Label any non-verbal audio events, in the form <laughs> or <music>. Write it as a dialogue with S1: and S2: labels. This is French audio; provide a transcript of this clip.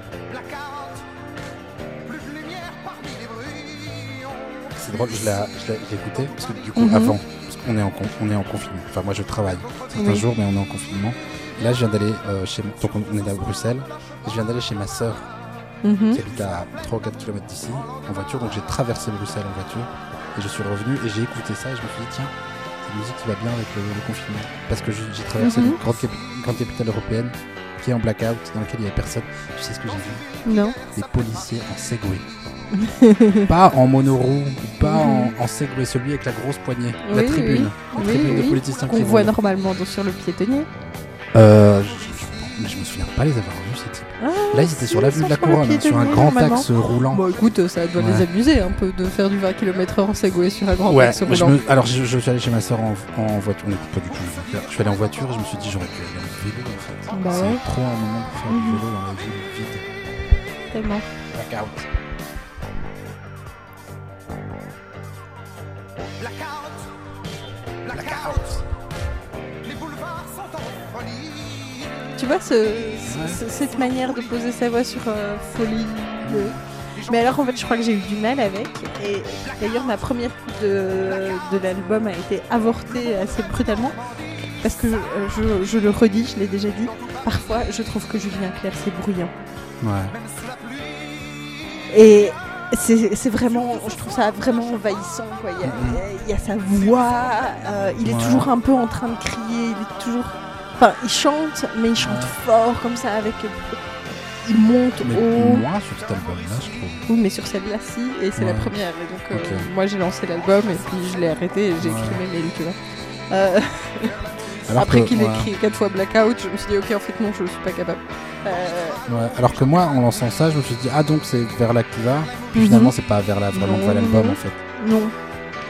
S1: blackout, plus de lumière parmi les bruits. On
S2: C'est drôle, je l'ai je l'ai- je l'ai écouté parce que du coup
S3: Mhm.
S2: avant, parce qu'on est en con- on est en confinement. Enfin moi je travaille certains
S3: Oui.
S2: jours mais on est en confinement. Et là je viens d'aller euh, chez donc on on est à Bruxelles. Et je viens d'aller chez ma sœur
S3: Mhm.
S2: qui habite à 3 ou 4 km d'ici en voiture donc j'ai traversé Bruxelles en voiture et je suis revenu et j'ai écouté ça et je me suis dit tiens c'est une musique qui va bien avec le, le confinement parce que je- j'ai traversé
S3: Mhm.
S2: une, grande cap- une grande capitale européenne qui est en blackout dans laquelle il n'y avait personne. Tu sais ce que j'ai vu
S3: Non.
S2: des policiers en Segway. <laughs> pas en monoroue, ou pas en, en Segway, celui avec la grosse poignée, la
S3: Oui,
S2: tribune,
S3: oui.
S2: la
S3: Oui,
S2: tribune
S3: oui,
S2: de politiciens
S3: Qu'on
S2: qui
S3: voit normalement dans- sur le piétonnier.
S2: Euh, je, je- mais je me souviens pas les avoir vus ces types.
S3: Ah,
S2: Là, ils étaient
S3: si,
S2: sur l'avenue
S3: ils
S2: de la
S3: sont sur le
S2: Couronne, hein, sur un
S3: piétonnier,
S2: grand
S3: normalement.
S2: axe roulant.
S3: Bon, écoute, ça doit
S2: Ouais.
S3: les amuser hein, un peu de faire du 20 km/h en Segway sur un grand
S2: Ouais,
S3: axe
S2: mais je
S3: roulant.
S2: me- alors je, je suis allé chez ma soeur en, en voiture, on n'écoute pas du tout. je veux dire. Je suis allé en voiture et je me suis dit j'aurais pu aller en vélo en fait.
S3: Bah
S2: C'est
S3: ouais.
S2: trop un moment pour faire du
S3: Mhm.
S2: vélo dans la ville vide.
S3: Tellement.
S2: Blackout.
S1: blackout, blackout, les boulevards sont en folie.
S3: Tu vois ce, ce- cette manière de poser sa voix sur euh, folie. euh. Mais alors en fait je crois que j'ai eu du mal avec. Et d'ailleurs ma première écoute de, de l'album a été avortée assez brutalement. Parce que euh, je, je le redis, je l'ai déjà dit. Parfois je trouve que Julien Clerc c'est bruyant.
S2: Ouais.
S3: Et c'est c'est vraiment, je trouve ça vraiment envahissant. Quoi. Il, y a, il y a sa voix, euh, il est
S2: Mm-hmm. Ouais.
S3: toujours un peu en train de crier, il est toujours. Enfin, il chante, mais il chante fort comme ça avec. Il monte
S2: Mais
S3: haut.
S2: moi sur cet album-là, je trouve.
S3: Oui, mais sur celle-là, si, et c'est la
S2: Ouais.
S3: première. Et donc, euh,
S2: Ok.
S3: moi, j'ai lancé l'album et puis je l'ai arrêté et j'ai
S2: Ouais.
S3: écrit mes mails, tu vois. Euh,
S2: Alors
S3: après
S2: que-
S3: qu'il ait
S2: ouais.
S3: écrit quatre fois Blackout, je me suis dit, ok, en fait, non, je suis pas capable. Euh,
S2: Ouais, alors que moi, en lançant ça, je me suis dit, ah donc c'est vers là qu'il va. Puis
S3: Mhm.
S2: finalement, c'est pas vers là vraiment que va
S3: Non.
S2: l'album en fait.
S3: Non.